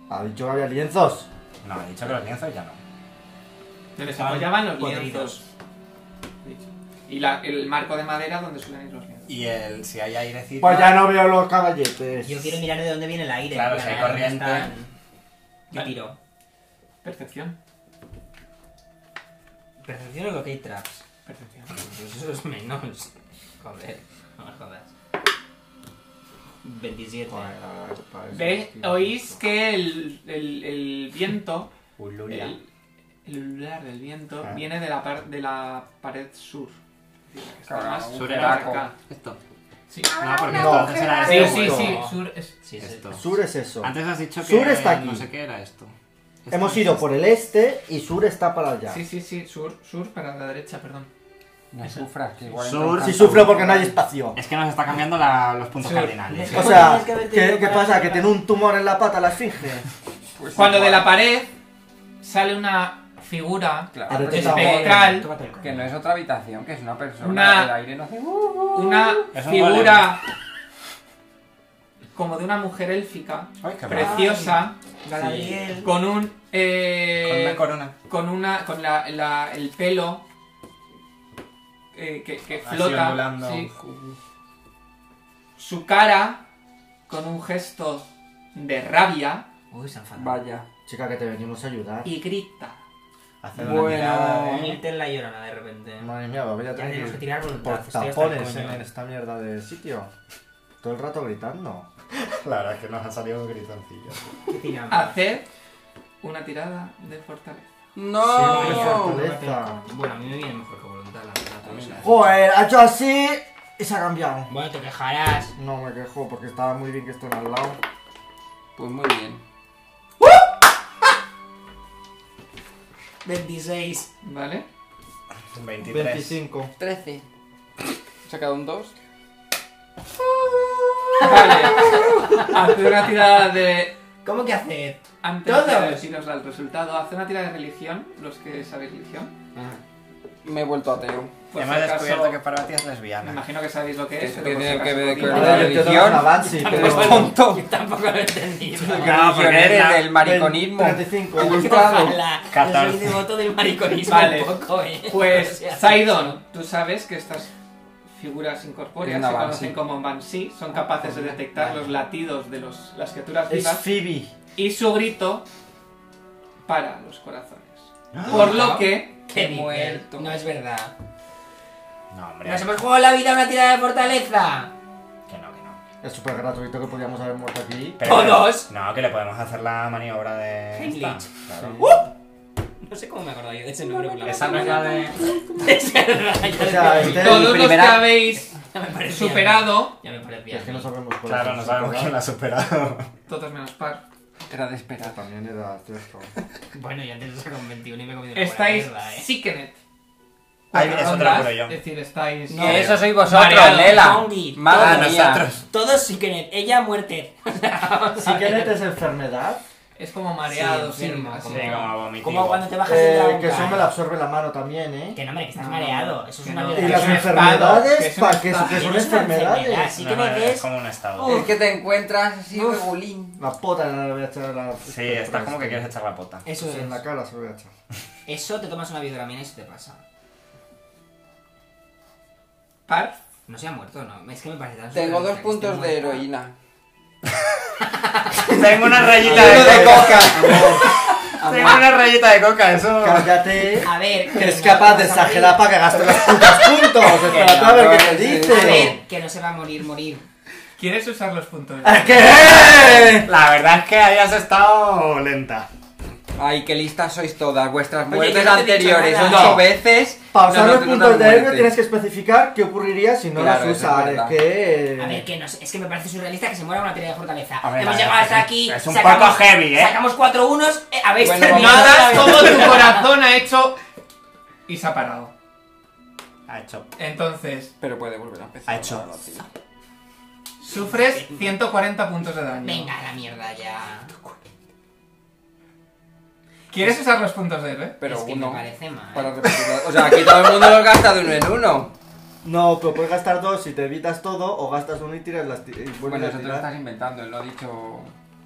Ha dicho que Ah, había lienzos. No, he dicho que los lienzos ya no. Se les apoyaban los Podridos. lienzos. Y la- el marco de madera donde suelen ir los lienzos. Y el, si hay airecito... Pues ya no veo los caballetes. Yo quiero mirar de dónde viene el aire. Claro, en si hay plan, ¿dónde corriente. están? Yo Vale. tiro. Percepción. Percepción o locate traps. Percepción. Pues eso es menos. Joder, no me jodas. 27. ¿Veis? Oís que el, el- el viento, Ulula. el, el ulular del viento, Ah. viene de la, par- de la pared sur. Es decir, la que está Claro, más un para buraco. acá. Esto. Sí. No, porque No. entonces era Sí, esto. sí, Esto. sí, sur es- Sí, es Esto. Sur es eso. Antes has dicho que Sur está aquí. no sé qué era esto. Esto Hemos es ido esto. por el este y sur está para allá. sí, sí, sí, sur, sur para la derecha, perdón. No sufras, que igual. Sur, encuentran Si sí sufro todo. porque no hay espacio. Es que nos está cambiando la- los puntos Sur. cardinales. O ¿Cómo sea, tienes que ¿qué, haberte ido qué para pasa? allá? ¿Que tiene un tumor en la pata la esfinge? Pues Cuando de igual. la pared sale una figura, Claro, Ahora te pero tapo. Espectral. Tómate el coño. Que no es otra habitación, que es una persona. Una- El aire no hace. uh, una Es un figura como de una mujer élfica, Ay, qué mal. preciosa, Galadriel. con un... Con eh, una corona. con una con la, la- el pelo eh, que, que Así flota ondulando. sí. su cara con un gesto de rabia Uy, se enfadó. Vaya. Chica, que te venimos a ayudar. y grita Hacer una Bueno. mirada ¿eh? de- Milton la llorona de repente. Madre mía, voy a Ya tenemos que tirar voluntad. por estoy hasta el tapones coño. en esta mierda de sitio. Todo el rato gritando. La verdad es que nos han salido gritoncillos. ¿Qué tiramos? hacer una tirada de fortaleza Siempre ¡No! fortaleza. Bueno, a mí me viene mejor que voluntad, la verdad. tú lo sabes. Joder, ha hecho así y se ha cambiado. Bueno, te quejarás. No me quejo porque estaba muy bien que estén al lado. Pues muy bien. 26. vale 23. 25. 13. He sacado un 2. vale hacer una tirada de ¿Cómo que haces? antes Todos. de deciros al resultado hacer una tirada de religión los que sabéis religión Me he vuelto ateo. Por Hemos Pues si acaso, descubierto que para ti es me lesbiana. imagino que sabéis lo que es Eso pero que por si tiene que acaso ver lo con la digo. Vale, yo te doy religión. un avance, ¡Es pero... tonto! Yo tampoco lo he entendido. Claro, Ah, porque Eres la- del mariconismo. 25. Ilustrado. Ojalá. Yo soy Catorce. devoto del mariconismo Vale. un poco, eh. O Pues sea, Saidon, tú sabes que estas figuras Es incorpóreas una se conocen banshee. como Banshee, son capaces de detectar los latidos de los, las criaturas Es vivas Phoebe. y su grito para los corazones. Ah. Por lo que Qué He nivel. muerto. No es verdad. No, hombre. Nos hemos jugado la vida a una tirada de fortaleza. Que no, que no. Es súper gratuito que podíamos haber muerto aquí. Pero- ¿Todos? No, que le podemos hacer la maniobra de. esta, Heimlich. claro. No sé cómo me he acordado yo de ese número. por la Esa no es la de. Es verdad. O sea, Ya este- todos los que primera- habéis ya me parecía. superado, Ya me parecía. Es que no sabemos cuál Claro, no sabemos quién la ha superado. todos menos par, Era de esperar. También era cierto. Bueno, yo antes con 21 y me he comido una estáis buena mierda, eh. Sikenet. Ay, eso Cuatro te lo rondas, juro yo. Es decir, estáis... No, Que eh, eso sois vosotros, Mareado, Lela. zombie. Ah, Madre mía. nosotros. Todos sí que ella muerte. Si quieres es enfermedad, es como mareado, sí, enfermo, así. Sí, como vomitivo. Como cuando te bajas el eh, dragón. que eso me Kai. la absorbe la mano también, ¿eh? Que no, hombre, que estás No, mareado. Eso es que una no. Y las que es un violación. enfermo- espado, enfermedades, que es ¿para un qué eso espado. que Que son no es una enfermedad, enfermedades? sí No, que no, me es ves. como un estado. Es Oh. que te encuentras así, Uf. regulín. La pota no le voy a echar a la... Sí, está como que quieres echar la pota. Eso en la es. cara se lo voy a echar. Eso te tomas una biodramina y se te pasa. Par, No se ha muerto, no. Es que me parece tan Tengo surrealista dos que puntos esté de muerta. heroína. Tengo una rayita Uno de de coca. Tengo Amor. una rayita de coca, eso. Cállate. A ver. Que es no capaz te de vas a morir. exagerar para que gaste los putos puntos. Espérate a ver qué te A dice. ver, que no se va a morir, morir. ¿quieres usar los puntos? Es que... La verdad es que hayas estado lenta. Ay, qué listas sois todas. Vuestras Oye, muertes yo no te he dicho anteriores, nada. ocho No. veces. Para usar los nosotros puntos nos de héroe muerte. tienes que especificar qué ocurriría si no Claro, las eso es usas. Es verdad. que... A ver, que no sé, es que me parece surrealista que se muera una tirada de fortaleza. A ver, Hemos a ver, llegado hasta es- aquí. es un poco heavy, ¿eh? Sacamos cuatro unos. eh, habéis Bueno, terminado. vamos la Notas cómo tu corazón ha hecho y se ha parado. Ha hecho. Entonces, Pero puede volver a empezar. Ha hecho. la batida. sufres 140 puntos de daño. Venga, a la mierda ya. ¿Quieres usar los puntos de héroe? Pero es que uno. me parece mal. Para repetirlo. O sea, aquí todo el mundo lo gasta de uno en uno. Pues No, pero puedes gastar dos si te evitas todo, o gastas uno y tiras las ti- y vuelves Bueno, a eso te lo tirar. estás inventando, él lo ha dicho.